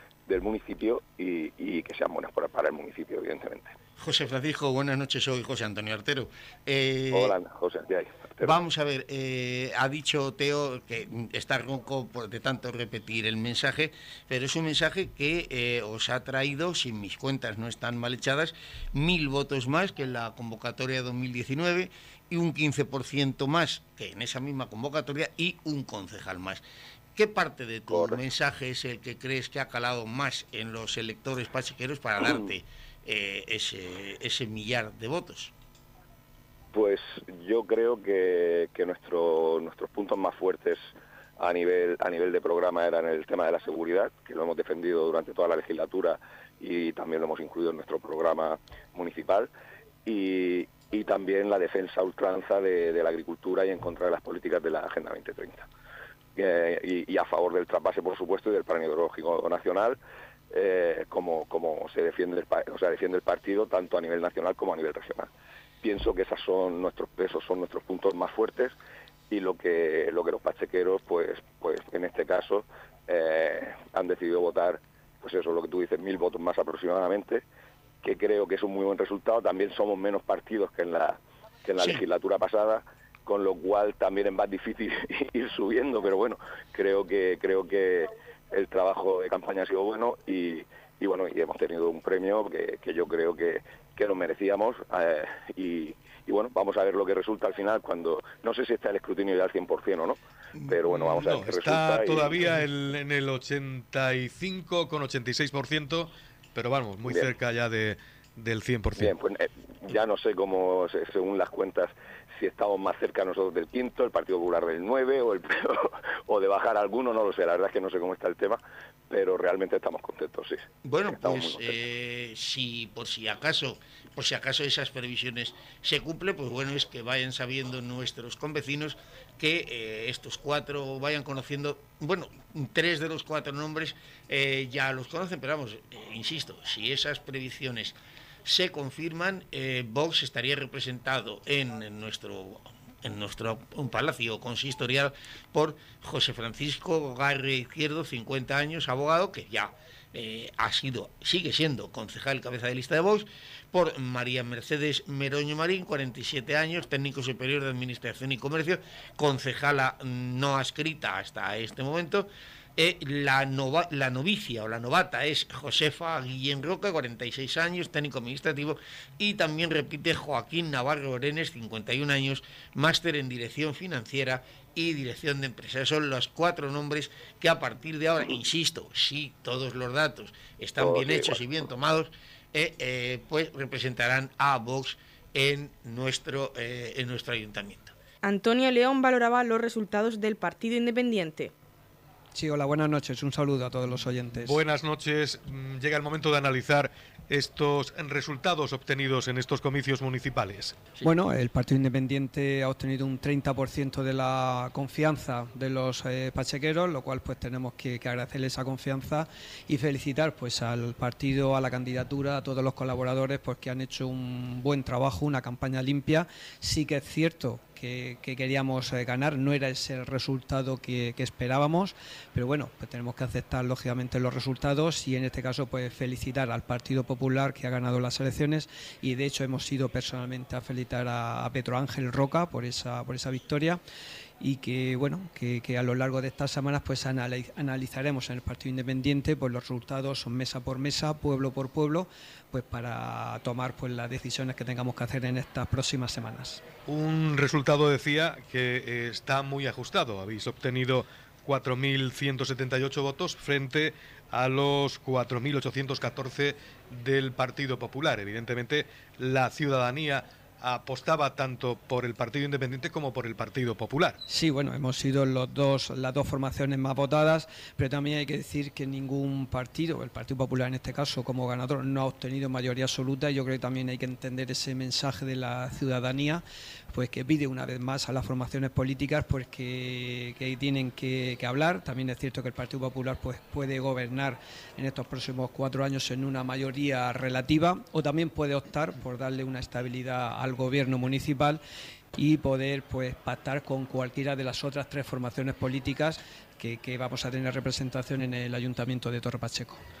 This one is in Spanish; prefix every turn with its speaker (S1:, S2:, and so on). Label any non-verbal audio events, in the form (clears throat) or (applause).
S1: municipio y, que sean buenas para, el municipio evidentemente
S2: José Francisco buenas noches soy José Antonio Artero.
S1: Eh, hola José
S2: vamos a ver eh, ha dicho Teo que está ronco de tanto repetir el mensaje pero es un mensaje que os ha traído si mis cuentas no están mal echadas mil votos más que en la convocatoria 2019 y un 15% más que en esa misma convocatoria y un concejal más. ¿Qué parte de tu mensaje es el que crees que ha calado más en los electores pachequeros para darte (clears throat) eh, ese, ese millar de votos?
S1: Pues yo creo que, que nuestro, nuestros puntos más fuertes a nivel, a nivel de programa eran el tema de la seguridad, que lo hemos defendido durante toda la legislatura y también lo hemos incluido en nuestro programa municipal. Y, y también la defensa ultranza de, la agricultura y en contra de las políticas de la Agenda 2030. Eh, y, a favor del trasvase, por supuesto, y del plan hidrológico nacional, eh, como, como se defiende el, o sea, defiende el partido tanto a nivel nacional como a nivel regional. Pienso que esas son nuestros, esos son nuestros puntos más fuertes y lo que, lo que los pachequeros, pues, pues en este caso, eh, han decidido votar, pues eso, lo que tú dices, mil votos más aproximadamente, que creo que es un muy buen resultado. También somos menos partidos que en la, que en la legislatura pasada, con lo cual también es más difícil (laughs) ir subiendo, pero bueno, creo que, creo que el trabajo de campaña ha sido bueno y, y bueno, y hemos tenido un premio que, que yo creo que, que nos merecíamos eh, y, bueno, vamos a ver lo que resulta al final cuando, no sé si está el escrutinio ya al 100% o no, pero bueno, vamos a ver qué
S3: está
S1: resulta. y-
S3: todavía el- en el 85 con 86%, pero vamos, muy
S1: Bien.
S3: cerca ya de, del 100%.
S1: Bien, pues eh, ya no sé cómo, se- según las cuentas, si estamos más cerca nosotros del quinto, el Partido Popular del 9 o, el, (laughs) o de bajar alguno, no lo sé, la verdad es que no sé cómo está el tema, pero realmente estamos contentos, sí.
S2: Bueno,
S1: Estamos
S2: pues eh, si por si acaso, por si acaso esas previsiones se cumplen, pues bueno es que vayan sabiendo nuestros convecinos que eh, estos cuatro vayan conociendo, bueno, tres de los cuatro nombres eh, ya los conocen, pero vamos, insisto, si esas previsiones se confirman, eh, Vox estaría representado en, nuestro en nuestro palacio consistorial por José Francisco Garre Izquierdo, 50 años, abogado, que ya eh, ha sido, sigue siendo concejal cabeza de lista de Vox, por María Mercedes Meroño Marín, 47 años, técnico superior de Administración y Comercio, concejala no adscrita hasta este momento. Eh, la, nova- la novicia o la novata es Josefa Guillén Roca, 46 años, técnico administrativo, y también repite Joaquín Navarro Orenes, 51 años, máster en dirección financiera y dirección de empresas. Son los cuatro nombres que a partir de ahora, insisto, si todos los datos están bien hechos
S1: igual.
S2: y bien tomados, eh, eh, pues representarán a Vox en nuestro, eh, en nuestro ayuntamiento.
S4: Antonio León valoraba los resultados del Partido Independiente.
S5: Sí, hola, buenas noches. Un saludo a todos los oyentes.
S3: Buenas noches. Mm, Llega el momento de analizar estos resultados obtenidos en estos comicios municipales.
S5: Bueno, el Partido Independiente ha obtenido un 30% de la confianza de los eh, pachequeros, lo cual pues tenemos que, que agradecerle esa confianza y felicitar pues al partido, a la candidatura, a todos los colaboradores pues que han hecho un buen trabajo, una campaña limpia. Sí que es cierto que, que queríamos eh, ganar, no era ese el resultado que, esperábamos, pero bueno, pues tenemos que aceptar lógicamente los resultados y en este caso pues felicitar al Partido Popular que ha ganado las elecciones. Y de hecho hemos ido personalmente a felicitar a, a Pedro Ángel Roca por esa, por esa victoria y que bueno que, que a lo largo de estas semanas pues anali- analizaremos en el Partido Independiente pues los resultados mesa por mesa, pueblo por pueblo, pues para tomar pues las decisiones que tengamos que hacer en estas próximas semanas.
S3: Un resultado decía que eh, está muy ajustado. Habéis obtenido 4.178 votos frente a los 4.814 del Partido Popular. Evidentemente, la ciudadanía apostaba tanto por el Partido Independiente como por el Partido Popular.
S5: Sí, bueno, hemos sido los dos, las dos formaciones más votadas, pero también hay que decir que ningún partido, el Partido Popular en este caso como ganador, no ha obtenido mayoría absoluta. Yo creo que también hay que entender ese mensaje de la ciudadanía, pues que pide una vez más a las formaciones políticas pues que, que tienen que, hablar. También es cierto que el Partido Popular pues puede gobernar en estos próximos cuatro años en una mayoría relativa o también puede optar por darle una estabilidad al gobierno municipal y poder pues pactar con cualquiera de las otras tres formaciones políticas que vamos a tener representación en el Ayuntamiento de Torre Pacheco.